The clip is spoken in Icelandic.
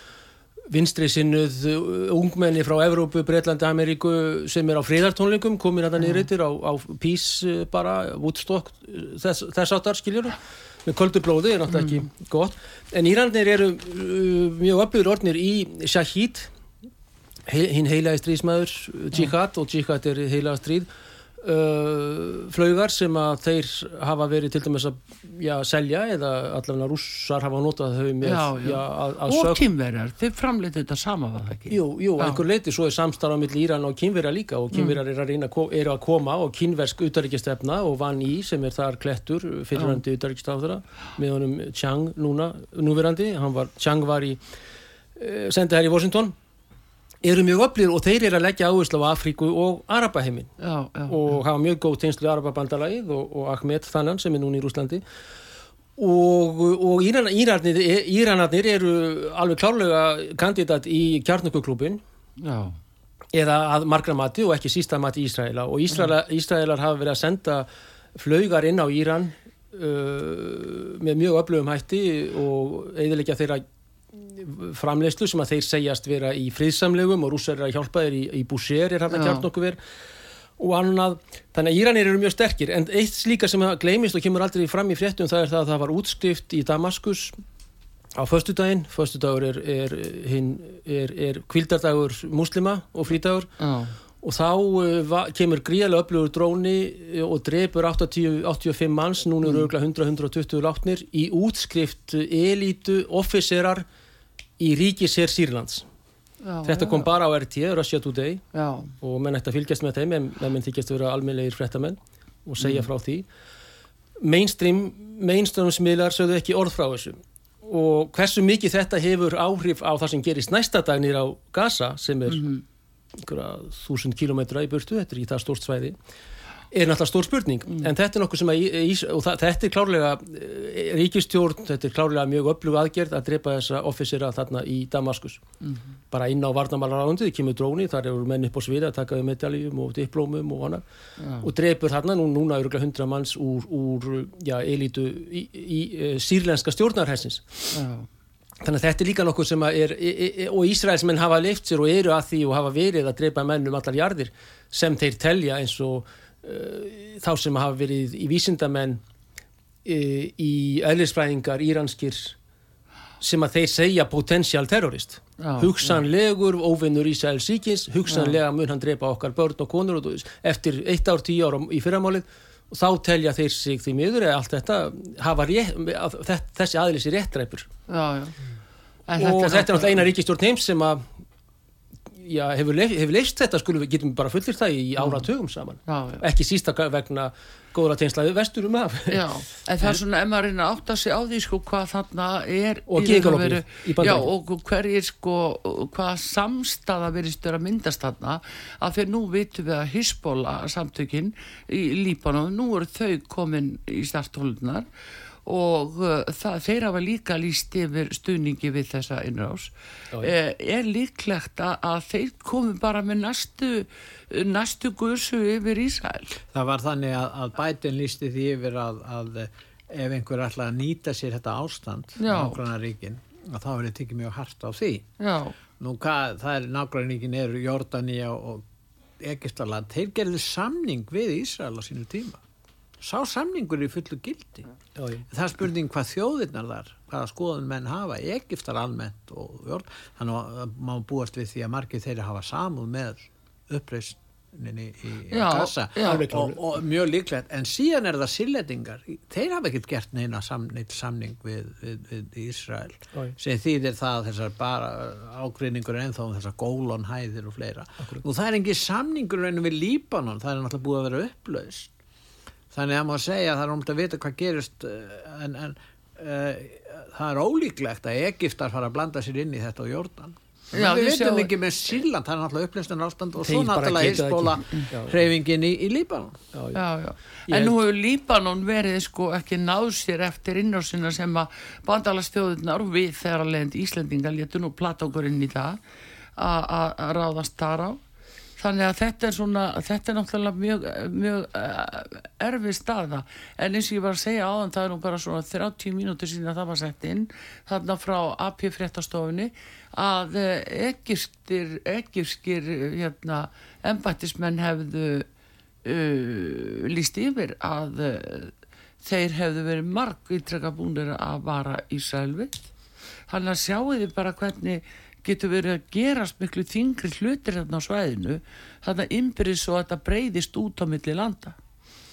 vinstri sinnuð uh, ungmenni frá Evrópu, Breitlandi, Ameríku sem er á friðartónleikum, komin að það niðurreitir á, á pís uh, bara Woodstock, uh, þess, þess áttar skiljur með köldu blóði er náttúrulega ekki gott. En Írandir eru uh, mjög öflugur orðnir í Shahid hinn heilaði stríðsmaður uh, Jihad og Jihad er heilaða stríð uh, flaugar sem að þeir hafa verið til dæmis að já, selja eða allavega rússar hafa notað þau með Já, já. að, að og kynverjar, þeir framleiti þetta sama var það ekki? Jú, jú, einhver leiti svo er samstarf á milli Íran og kynverja líka og kynverjar eru að reyna að koma og kynversk utaríkjastefna og Van Í sem er þar klettur fyrirhandi utaríkjastafðara með honum Chang núna, núverandi hann var, Chang var í uh, sendið her í Washington eru mjög öflir og þeir eru að leggja áherslu á Afríku og Arabaheimin. Já, já, og hafa mjög góð tengslu í Arababandalagið og, og Ahmed Þannan sem er núna í Rúslandi og, og Íran, Íranarnir, Íranarnir eru alveg klárlega kandidat í kjarnökuklúbin já, eða að margra mati og ekki sísta mati Ísraela. Og Ísraela, Ísraelar hafa verið að senda flaugar inn á Íran uh, með mjög öflugum hætti og eðilegja þeirra framleyslu sem að þeir segjast vera í friðsamlegum og rússar eru að hjálpa þeir í, í Búsér er hann að Já. kjarn okkur verið og annað, þannig að Íranir eru mjög sterkir. En eitt slíka sem að gleymist og kemur aldrei fram í fréttum það er það að það var útskrift í Damaskus á föstudaginn, föstudagur er, er, er, er kvildardagur muslima og frídagur. Já, og þá uh, va, kemur gríðarlega öflugur dróni uh, og drepur 80, 85 manns, núna eru mm. 100-120 látnir í útskrift uh, elítu officerar í ríkisher Sýrlands. já Þetta kom bara á RT, Russia Today. Já, og menn ætti að fylgjast með þeim en menn þykjast vera almennlegir fréttamenn og segja frá því. Mainstream, mainstream smiðlar sögðu ekki orð frá þessu. Og hversu mikið þetta hefur áhrif á það sem gerist næsta dag nýra á Gaza sem er einhverja þúsund kilometra í burtu, þetta er ekki það stórt svæði er náttúrulega stór spurning. En þetta er nokkuð sem að í- í- og það, þetta er klárlega eh, ríkistjórn, þetta er klárlega mjög öflug aðgerð að drepa þessa offisera þarna í Damaskus. Bara inn á varnamálaráðundið, kemur dróni, þar eru menn upp á sviða að taka við medaljum og diplómum og hana og drepur þarna, nú, núna eru hundra manns úr, úr já, elítu í, í, í sírlenska stjórnarhessins já, Þannig að þetta er líka nokkuð sem að er, e, e, og Ísraelsmenn hafa leift sér og eru að því og hafa verið að dreipa menn um allar jarðir sem þeir telja eins og þá sem hafa verið í vísindamenn uh, í eðlisfræðingar íranskir sem að þeir segja potential terrorist. Já, hugsanlegur óvinnur Ísraels síkins hugsanlega mun hann dreipa okkar börn og konur og, eftir eitt ár, tíu ára í fyrramálið. Og þá telja þeir sig því miður eða allt þetta rétt, þessi aðlis í réttræpur. Já, já. Og þetta er náttúrulega eina ríkistjórn heims sem að já, hefur, leif, hefur leist þetta skulum við getum bara fullir það í áratugum saman. Já, ekki sísta vegna góðra tengslaði vesturum af. Já, en það er svona ef maður reyna að átta sig á því sko hvað þarna er Og veru- í Bandaríkjunum. Já, og hverjir sko hvað samstaða verist að myndast þarna. Að fyrir nú vitum við að Hisbola samtökin í Líbanon, nú eru þau komin í starthólunar og uh, það, þeir hafa líka líst yfir stuðningi við þessa innrás. Eh, er líklegt að, að þeir komi bara með næstu næstu guðsu yfir Ísrael? Það var þannig að, að Biden lísti því yfir að, að ef einhver ætla að nýta sér þetta ástand Já. nágrannaríkin að þá verið tekið mjög hart á því. Já, Nú, hvað, það er nágrannaríkin eru Jordania og Egistaland þeir gerðu samning við Ísrael á sínu tíma sá samningur í fullu gildi? Já, já. það er spurning hvað þjóðirnar þar hvaða skoðun menn hafa, Egiptar almennt og Jord, þannig að má búast við því að margir þeirra hafa samúð með uppreisninni í Já, Gaza. já. Og, klárlega. og mjög líklegt. En síðan er það sillendingar þeir hafa ekkert gert neina sam, neitt samning við, við, við Ísrael já. sem þýðir það þessar bara ágreiningur er ennþá um þessar gólonhæðir og fleira. Og það er engin samningur raunum við Líbanon. Það er náttúrulega búið að vera upplaust þannig að maður segja að það er um að vita hvað gerist eh, en, en uh, það er ólíklegt að Egiptar fara að blanda sér inn í þetta og Jórdan Já, við veitum sjáu- ekki með Sýrland það er náttúrulega upplaustan ástand og Þeir svo náttúrulega já. hreyfingin í, í Líbanon Já, já. Já, já. Ég En nú hefur Líbanon verið sko ekki náð sér eftir innrásina sem að bandalastjóðunar við þegar að leiðandi Íslendinga létu nú plata okkur inn í það að- að að ráðast þar á. Þannig að þetta er svona, þetta er náttúrulega mjög, mjög uh, erfið staða. En eins og ég var að segja áðan, það er nú bara svona 30 mínútur síðan að það var sett inn, þarna frá AP fréttastofunni, að uh, egipskir, egipskir hérna, embættismenn hefðu uh, líst yfir að uh, þeir hefðu verið marg ítrekka búinir að vara Ísrael við. Þannig að sjáu þið bara hvernig getur verið að gerast miklu þingri hlutir hérna á svæðinu þannig að ymbirins og þetta breyðist út á milli landa.